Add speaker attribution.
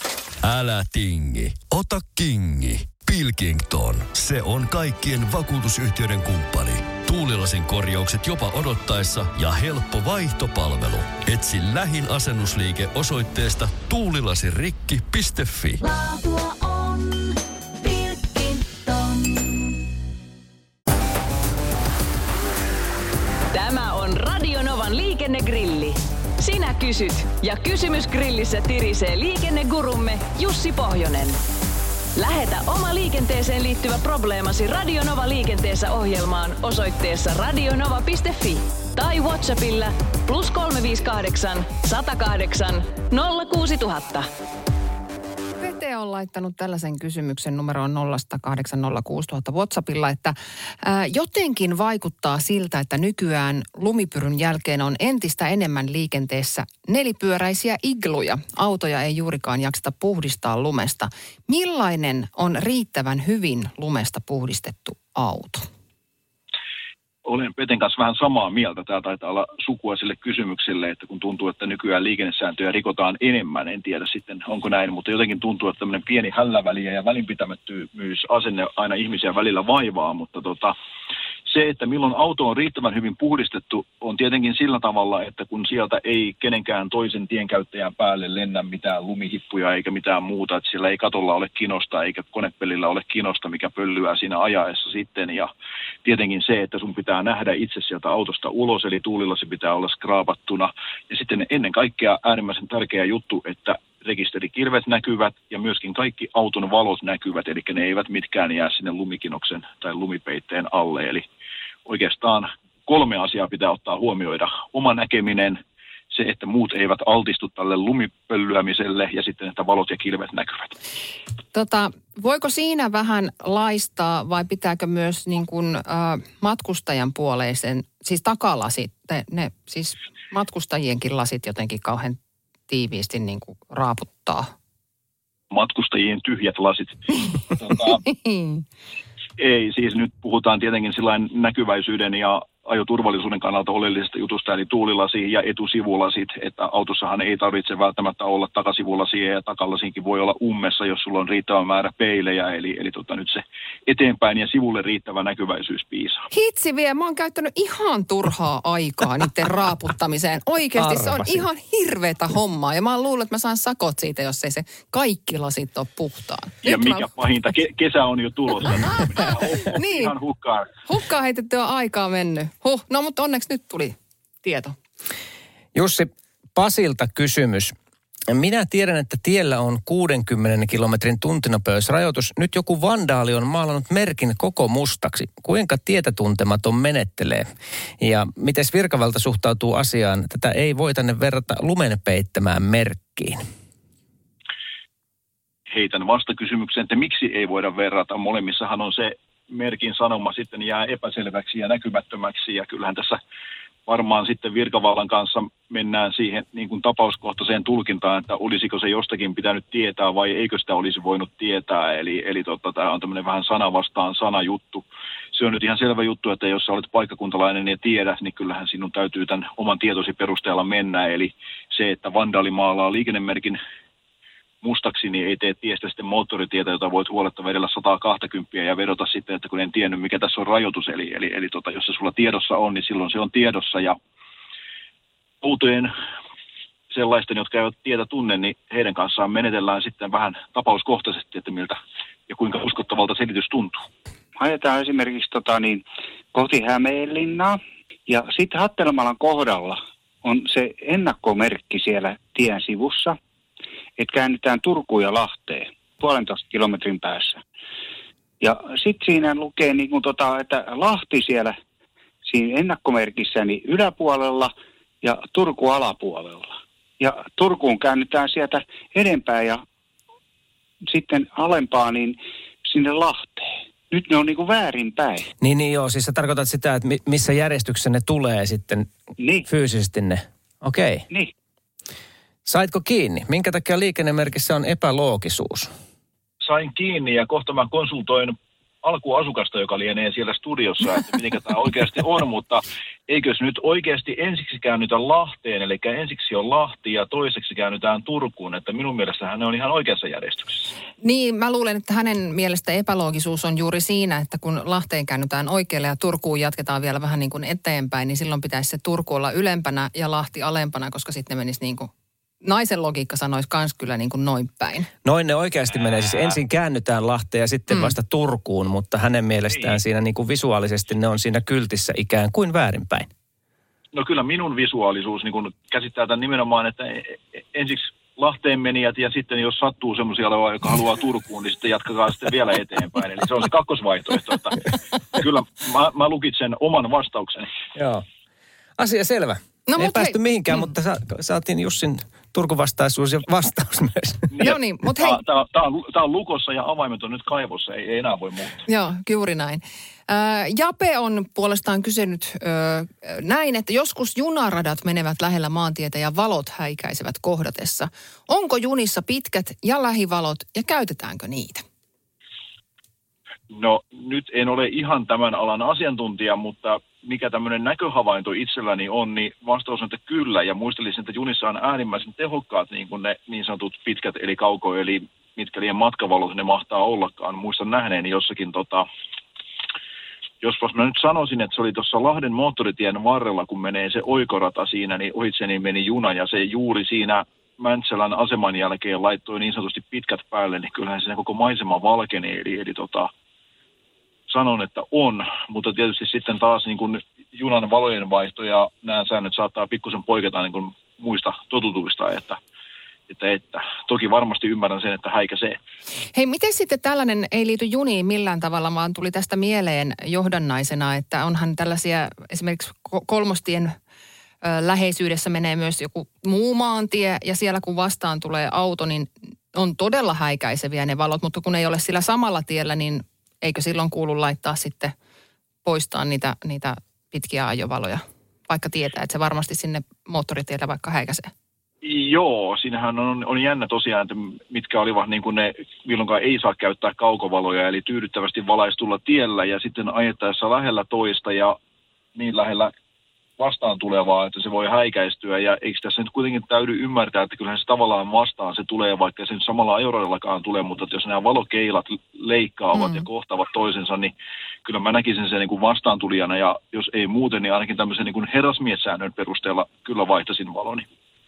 Speaker 1: Älä tingi, ota kingi. Pilkington, se on kaikkien vakuutusyhtiöiden kumppani. Tuulilasin korjaukset jopa odottaessa ja helppo vaihtopalvelu. Etsi lähin asennusliike osoitteesta tuulilasirikki.fi.
Speaker 2: Laatua on Pilkington.
Speaker 3: Tämä on Radionovan liikennegrilli. Sinä kysyt ja kysymys grillissä tirisee liikennegurumme Jussi Pohjonen. Lähetä oma liikenteeseen liittyvä probleemasi Radionova liikenteessä ohjelmaan osoitteessa radionova.fi tai Whatsappilla plus 358 108 06000.
Speaker 4: On laittanut tällaisen kysymyksen numeroon 0806000 WhatsAppilla, että ää, jotenkin vaikuttaa siltä, että nykyään lumipyryn jälkeen on entistä enemmän liikenteessä nelipyöräisiä igluja. Autoja ei juurikaan jakseta puhdistaa lumesta. Millainen on riittävän hyvin lumesta puhdistettu auto?
Speaker 5: Olen Peten kanssa vähän samaa mieltä. Tämä taitaa olla sukua sille kysymykselle, että kun tuntuu, että nykyään liikennesääntöjä rikotaan enemmän, en tiedä sitten onko näin, mutta jotenkin tuntuu, että tämmöinen pieni hälläväliä ja välinpitämättömyys asenne aina ihmisiä välillä vaivaa, mutta tota, se, että milloin auto on riittävän hyvin puhdistettu, on tietenkin sillä tavalla, että kun sieltä ei kenenkään toisen tienkäyttäjän päälle lennä mitään lumihippuja eikä mitään muuta, että siellä ei katolla ole kinosta eikä konepelillä ole kinosta, mikä pöllyää siinä ajaessa sitten. Ja tietenkin se, että sun pitää nähdä itse sieltä autosta ulos, eli tuulilla se pitää olla skraapattuna. Ja sitten ennen kaikkea äärimmäisen tärkeä juttu, että rekisterikirvet näkyvät ja myöskin kaikki auton valot näkyvät, eli ne eivät mitkään jää sinne lumikinoksen tai lumipeitteen alle. Eli oikeastaan kolme asiaa pitää ottaa huomioida. Oma näkeminen, se, että muut eivät altistu tälle lumipöllyämiselle ja sitten, että valot ja kilvet näkyvät.
Speaker 4: Tota, voiko siinä vähän laistaa vai pitääkö myös niin kuin, äh, matkustajan puoleisen, siis takalasit, ne, ne siis matkustajienkin lasit jotenkin kauhean tiiviisti niin kuin raaputtaa?
Speaker 5: Matkustajien tyhjät lasit. tota, ei, siis nyt puhutaan tietenkin näkyväisyyden ja ajoturvallisuuden kannalta oleellisesta jutusta, eli tuulilasi ja etusivulasit, että autossahan ei tarvitse välttämättä olla takasivulasia ja takalasinkin voi olla ummessa, jos sulla on riittävä määrä peilejä, eli, eli tota, nyt se eteenpäin ja sivulle riittävä näkyväisyys piisaa.
Speaker 4: Hitsi vie, mä oon käyttänyt ihan turhaa aikaa niiden raaputtamiseen. Oikeasti se on
Speaker 6: Arvasin.
Speaker 4: ihan hirveätä hommaa ja mä oon luullut, että mä saan sakot siitä, jos ei se kaikki lasit ole puhtaan.
Speaker 5: Ja
Speaker 4: Nyt mä-
Speaker 5: mikä pahinta, ke- kesä on jo tulossa.
Speaker 4: Niin.
Speaker 5: Ihan hukkaan.
Speaker 4: Hukkaa heitettyä aikaa mennyt. Huh, no mutta onneksi nyt tuli tieto.
Speaker 6: Jussi, Pasilta kysymys. Minä tiedän, että tiellä on 60 kilometrin tuntinopeusrajoitus. Nyt joku vandaali on maalannut merkin koko mustaksi. Kuinka tietä tuntematon menettelee? Ja miten virkavalta suhtautuu asiaan? Tätä ei voi tänne verrata lumen peittämään merkkiin.
Speaker 5: heitän vastakysymyksen, että miksi ei voida verrata. Molemmissahan on se merkin sanoma sitten jää epäselväksi ja näkymättömäksi ja kyllähän tässä varmaan sitten virkavallan kanssa mennään siihen niin kuin tapauskohtaiseen tulkintaan, että olisiko se jostakin pitänyt tietää vai eikö sitä olisi voinut tietää. Eli, eli tota, tämä on tämmöinen vähän sana vastaan sana juttu. Se on nyt ihan selvä juttu, että jos sä olet paikkakuntalainen ja tiedät, niin kyllähän sinun täytyy tämän oman tietosi perusteella mennä. Eli se, että vandaali maalaa liikennemerkin mustaksi, niin ei tee tiestä sitten moottoritietä, jota voit huoletta vedellä 120 ja vedota sitten, että kun en tiennyt, mikä tässä on rajoitus. Eli, eli, eli tota, jos se sulla tiedossa on, niin silloin se on tiedossa. Ja autojen sellaisten, jotka eivät tietä tunne, niin heidän kanssaan menetellään sitten vähän tapauskohtaisesti, että miltä ja kuinka uskottavalta selitys tuntuu.
Speaker 7: ajetaan esimerkiksi tota, niin, kohti Hämeenlinnaa ja sitten Hattelmalan kohdalla on se ennakkomerkki siellä tien sivussa, että käännytään Turkuun ja Lahteen puolentoista kilometrin päässä. Ja sitten siinä lukee, niin kuin tota, että Lahti siellä siinä ennakkomerkissä niin yläpuolella ja Turku alapuolella. Ja Turkuun käännytään sieltä edempään ja sitten alempaa niin sinne Lahteen. Nyt ne on niin kuin väärinpäin.
Speaker 6: Niin, niin joo, siis sä tarkoitat sitä, että mi- missä järjestyksessä ne tulee sitten
Speaker 7: Niin,
Speaker 6: fyysisesti ne. Okei. Okay.
Speaker 7: niin.
Speaker 6: Saitko kiinni? Minkä takia liikennemerkissä on epäloogisuus?
Speaker 5: Sain kiinni ja kohta mä konsultoin alkuasukasta, joka lienee siellä studiossa, että miten tämä oikeasti on, mutta eikös nyt oikeasti ensiksi käännytä Lahteen, eli ensiksi on Lahti ja toiseksi käännytään Turkuun, että minun mielestä hän on ihan oikeassa järjestyksessä.
Speaker 4: Niin, mä luulen, että hänen mielestä epäloogisuus on juuri siinä, että kun Lahteen käännytään oikealle ja Turkuun jatketaan vielä vähän niin kuin eteenpäin, niin silloin pitäisi se Turku olla ylempänä ja Lahti alempana, koska sitten ne menisi niin kuin naisen logiikka sanoisi kans kyllä niin kuin noin päin.
Speaker 6: Noin ne oikeasti menee. Siis ensin käännytään Lahteen ja sitten mm. vasta Turkuun, mutta hänen mielestään niin. siinä niin kuin visuaalisesti ne on siinä kyltissä ikään kuin väärinpäin.
Speaker 5: No kyllä minun visuaalisuus niin kuin käsittää tämän nimenomaan, että e- e- ensiksi Lahteen menijät ja sitten jos sattuu semmoisia olevaa, joka haluaa Turkuun, niin sitten jatkakaa sitten vielä eteenpäin. Eli se on se kakkosvaihtoehto. Että kyllä mä, mä lukitsen oman vastaukseni.
Speaker 6: Joo. Asia selvä. No, Ei päästy hei. mihinkään, mm. mutta sa- saatiin Jussin Turkuvastaisuus ja vastaus myös.
Speaker 4: Joo niin, mutta hei.
Speaker 5: Tämä, tämä, on, tämä on lukossa ja avaimet on nyt kaivossa, ei, ei enää voi muuttaa.
Speaker 4: Joo, juuri näin. Äh, Jape on puolestaan kysynyt äh, näin, että joskus junaradat menevät lähellä maantietä ja valot häikäisevät kohdatessa. Onko junissa pitkät ja lähivalot ja käytetäänkö niitä?
Speaker 5: No nyt en ole ihan tämän alan asiantuntija, mutta mikä tämmöinen näköhavainto itselläni on, niin vastaus on, että kyllä. Ja muistelisin, että junissa on äärimmäisen tehokkaat niin kuin ne niin sanotut pitkät eli kauko, eli mitkä liian matkavalot ne mahtaa ollakaan. Muistan nähneeni jossakin tota, jospas mä nyt sanoisin, että se oli tuossa Lahden moottoritien varrella, kun menee se oikorata siinä, niin ohitseni meni juna ja se juuri siinä Mäntsälän aseman jälkeen laittoi niin sanotusti pitkät päälle, niin kyllähän siinä koko maisema valkeni, eli, eli tota, sanon, että on, mutta tietysti sitten taas niin kuin junan valojen vaihto ja nämä säännöt saattaa pikkusen poiketa niin kuin muista totutuista, että, että, että toki varmasti ymmärrän sen, että häikäisee.
Speaker 4: Hei, miten sitten tällainen ei liity juniin millään tavalla, vaan tuli tästä mieleen johdannaisena, että onhan tällaisia esimerkiksi kolmostien läheisyydessä menee myös joku muu maantie ja siellä kun vastaan tulee auto, niin on todella häikäiseviä ne valot, mutta kun ei ole sillä samalla tiellä, niin eikö silloin kuulu laittaa sitten poistaa niitä, niitä pitkiä ajovaloja, vaikka tietää, että se varmasti sinne moottoritielle vaikka häikäisee?
Speaker 5: Joo, siinähän on, on jännä tosiaan, että mitkä olivat niin kuin ne, milloinkaan ei saa käyttää kaukovaloja, eli tyydyttävästi valaistulla tiellä ja sitten ajettaessa lähellä toista ja niin lähellä vastaan tulevaa, että se voi häikäistyä. Ja eikö tässä nyt kuitenkin täydy ymmärtää, että kyllähän se tavallaan vastaan se tulee, vaikka se nyt samalla ajoradillakaan tulee, mutta että jos nämä valokeilat leikkaavat mm. ja kohtaavat toisensa, niin kyllä mä näkisin sen niin kuin vastaantulijana. Ja jos ei muuten, niin ainakin tämmöisen niin kuin herrasmiessäännön perusteella kyllä vaihtaisin valoni.